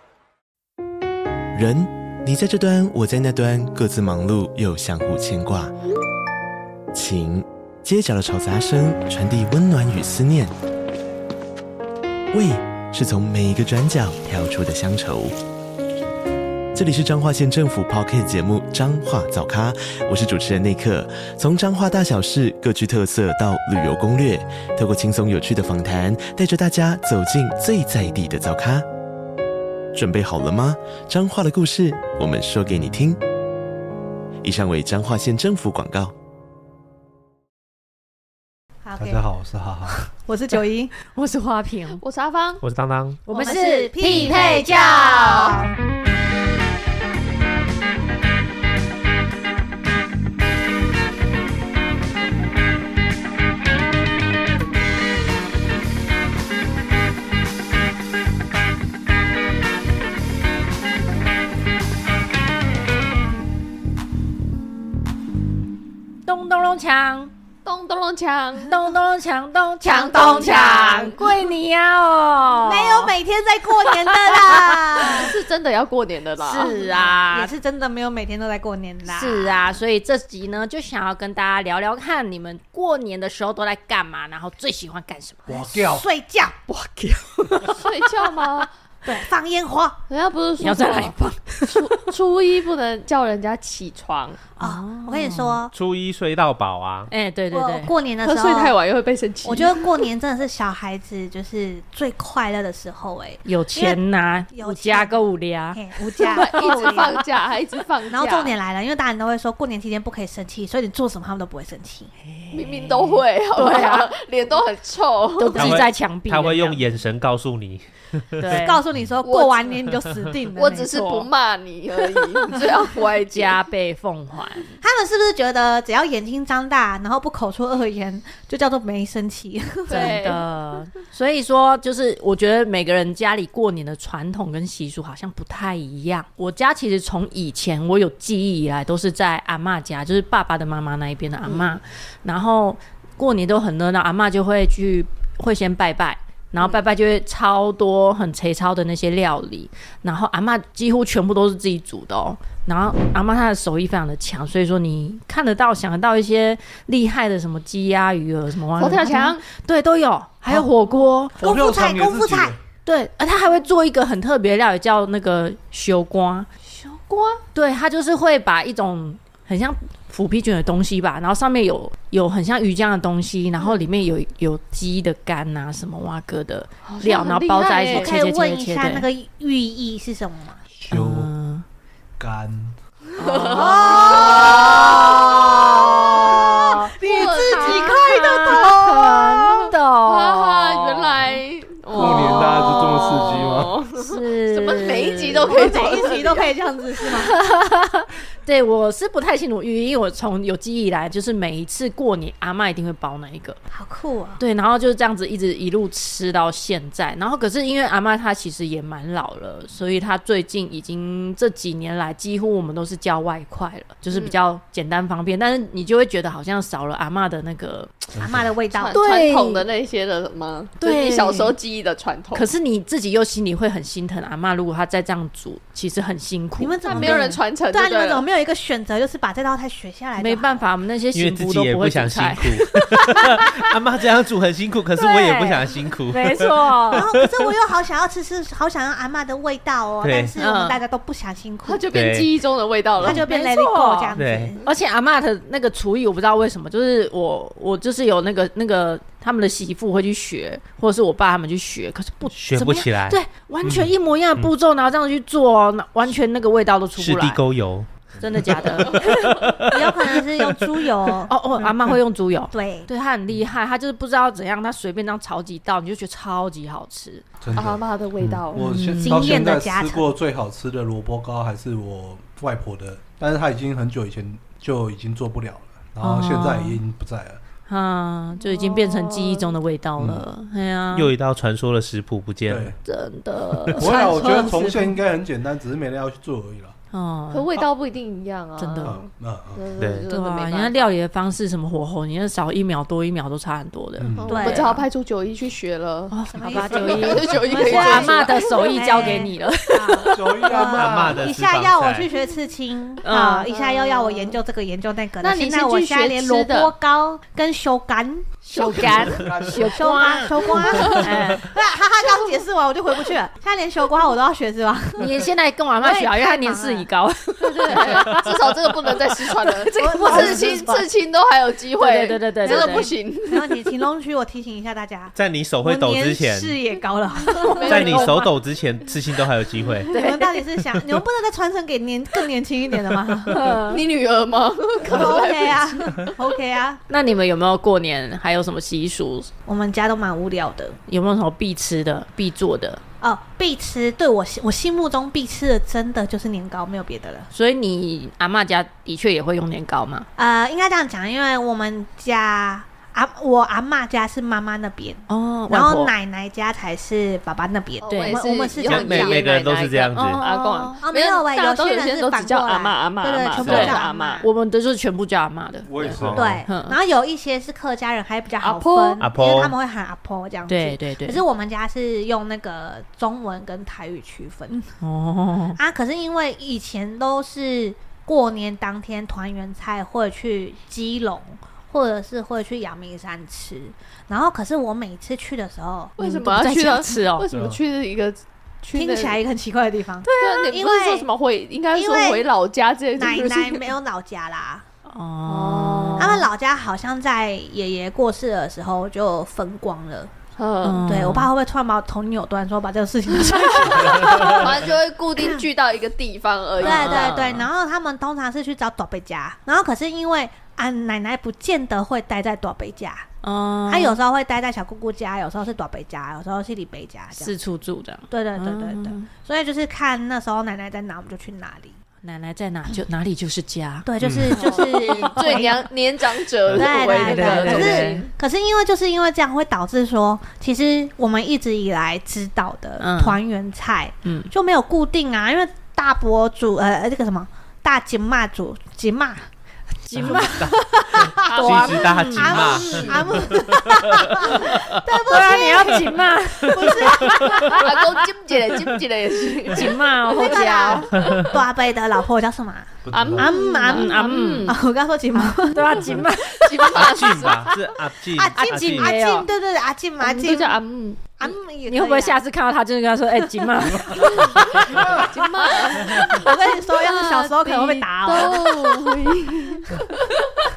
人，你在这端，我在那端，各自忙碌又相互牵挂。情，街角的吵杂声传递温暖与思念。味，是从每一个转角跳出的乡愁。这里是彰化县政府 p o c k t 节目《彰化早咖》，我是主持人内克。从彰化大小事各具特色到旅游攻略，透过轻松有趣的访谈，带着大家走进最在地的早咖。准备好了吗？彰化的故事，我们说给你听。以上为彰化县政府广告。好大，OK，家好，我是哈哈。我是九 一， 我是花瓶，我是阿芳， 我是当当，我们是匹配教咚咚咚锵，咚咚咚锵，咚咚咚锵，咚锵咚锵跪你呀哦！没有每天在过年的啦，是真的要过年的啦。 是啊，也是真的没有每天都在过年啦。是啊，所以这集呢，就想要跟大家聊聊看，你们过年的时候都在干嘛，然后最喜欢干什么？我掉，睡觉、睡觉吗？放烟火人家不是你要说再什来么吧？初初一不能叫人家起床，啊！我跟你说，初一睡到饱啊，哎、哦对对我对，过年的喝时睡太候，晚又会被生气。我觉得过年真的是小孩子就是最快乐的时候哎。有钱拿，因为五有加钱个五俩，嘿无 价一直放假，还一直放假，然后重点来了，因为大人都会说过年期间不可以生气，所以你做什么他们都不会生气。明明都会，对啊，脸都很臭。都自己在墙壁，他会用眼神告诉你，对告诉你说过完年你就死定了。我只是不骂你而已，你就要 乖家。加倍奉还，他们是不是觉得只要眼睛张大，然后不口出恶言，就叫做没生气？真 对，的。所以说，就是我觉得每个人家里过年的传统跟习俗好像不太一样。我家其实从以前我有记忆以来，都是在阿嬷家，就是爸爸的妈妈那一边的阿嬷。嗯然后过年都很热闹，阿嬷就会去会先拜拜。然后拜拜就会超多很贼超的那些料理，然后阿嬷几乎全部都是自己煮的哦。然后阿嬷她的手艺非常的强，所以说你看得到、想得到一些厉害的什么鸡鸭鱼啊鹅什么蛙佛跳墙，对，都有，还有火锅，功夫菜，功夫菜，对，呃，他还会做一个很特别的料理，叫那个修瓜，小瓜对，他就是会把一种很像腐皮卷的东西吧，然后上面有有很像鱼浆的东西，然后里面有有鸡的肝啊，什么蛙哥的好像料，很然后厉包在害欸一耶可起切以切问切一切下那的，个寓意是什么吗？修嗯，干，哦哦，你自几己块的头，真的哦，啊，原来过年大家就这么刺激吗？是怎么每一集都可以走每到这里，一集都可以这样子是吗？对，我是不太清楚寓意，因为我从有记忆以来，就是每一次过年，阿嬷一定会包那一个。好酷啊！对，然后就是这样子一直一路吃到现在。然后可是因为阿妈她其实也蛮老了，所以她最近已经这几年来几乎我们都是叫外快了，就是比较简单方便。但是你就会觉得好像少了阿妈的那个，阿妈的味道传，嗯对传统的那些的吗？就是对你小时候记忆的传统。可是你自己又心里会很心疼阿妈，如果她再这样煮，其实很辛苦。你们怎么但没有人？传承，对啊，对你们怎么了。没有一个选择，就是把这道菜学下来？没办，法，我们那些因为媳自妇己都也会煮想辛菜。苦。 阿妈这样煮很辛苦，可是我也不想辛苦。没错然，后哦可是我又好想要吃，吃好想要阿妈的味道哦，对但是我们嗯大家都不想辛苦它，就变记忆中的味道了他。就变没 Let it 错 go 这样对子。而且阿嬷的那个厨艺，我不知道为什么，就是我我就是有那个那个他们的媳妇会去学，或者是我爸他们去学，可是不学怎不么样起来，对，完全一模一样的步骤，然后这样去做哦，那完全那个味道都出嗯是不地来，沟油，真的假 的？有可能是用猪油， 哦哦，阿嬷会用猪油，对，对她很厉害，她就是不知道怎样，她随便这样炒几道，你就觉得超级好吃。真阿的。哦妈的味道，我现嗯经到验现的在加吃成过最好吃的萝卜糕还是我外婆的，但是她已经很久以前就已经做不了了，然后现在已经不在了。啊，就已经变成记忆中的味道了。哎呀，嗯又一道传说的食谱不见了对。，真的不会啊，我觉得重现应该很简单，只是没人要去做而已啦。哦、 可味道不一定一样哦啊，真的嗯嗯嗯，对对对对啊，人人家家料理的方式什么火候，你那少一秒多一秒都差很多的。嗯我对们只好派出九一去学了。哦，什好么意吧，思九 一，九一可我们以是阿解妈决。的手艺交给你哎了。 九一 阿阿嬷妈的啊呃一私房下要我菜去学刺青嗯啊，一下又要我研究这个研究那个的。那你现在先我去现在学连吃萝的卜糕跟修干、手干，修 瓜、修瓜，哎，对啊， 哈哈，刚解释完我就回不去了。现在连修瓜我都要学是吧？ 你现在跟我阿哎妈学啊，因为她年事已高。对对 对，至少这个不能再失传了。这个不能刺失青，传刺青都还有机会。对对对对对这个对不行。然后你晴隆区，我提醒一下大家，在你手我会抖之年前，事也高 了，在你手抖之前，刺青都还有机会。你们到底是想，你们不能再传承给年更年轻一点的 吗 你女儿吗？可能来不及？OK 啊，OK 啊，那你们有没有过年还有什么习俗？我们家都蛮无聊的。有没有什么必吃的、必做的？哦，必吃，对我心我心目中必吃的真的就是年糕，没有别的了。所以你阿妈家的确也会用年糕嘛？呃，应该这样讲，因为我们家阿我阿嬷家是妈妈那边，哦然后奶奶家才是爸爸那边。对哦也我们我们是这用样爷每爷每个人都奶奶是这样子跟哦阿公阿哦嬷没有欸大家都有些人些是都反只叫过来阿妈阿妈对对阿全部都对啊叫阿嬷阿妈。我们的是全部叫阿妈的。我也是哦，对，嗯然后有一些是客家人，还比较好阿婆分，阿因婆为他们会喊阿婆这样子。对对对可是我们家是用那个中文跟台语区分哦，啊。可是因为以前都是过年当天团圆菜会去基隆，或者是会去阳明山吃，然后可是我每次去的时候，为什你么们都要在 去家到吃哦为什么去一个去嗯听那起来一个很奇怪的地方。对啊？你因不是为说什么回，应该因说为回老家这些奶就是 嗯奶 没有老家啦，哦，他们老家好像在爷爷过世的时候就分光了。嗯，对我爸会不会突然把我头扭断，说把这个事情反正就会固定聚到一个地方而已。 对对对，然后他们通常是去找短辈家，然后可是因为啊奶奶不见得会待在短辈家，哦她、有时候会待在小姑姑家，有时候是短辈家，有时候是李北家这样。四处住这样。对对对对对，嗯所以就是看那时候奶奶在哪，我们就去哪里。奶奶在哪就哪里就是家。对，就是、 就是最年 年长者对对为对，的可东是西。可是因为就是因为这样会导致说，其实我们一直以来知道的嗯团圆菜，嗯就没有固定啊，因为大博主呃这个什么大金骂主金骂金嘛，金石大金阿嘛，木阿木，对啊，你要金嘛，阿公金姐嘞，金姐嘞也是金嘛 哦，好家大伯的老婆叫什么啊？不知阿道嗯阿姆阿姆阿姆啊，我刚说金妈，哦嗯对啊，金 嘛，金妈阿进吧，是阿进，阿阿金进阿也有金，对对对，阿金阿我们都金叫阿姆阿姆也可以啊，你会不会下次看到他就是跟他说，哎，金 嘛，金妈。我跟你说，要是小时候可能会被打哦。哦。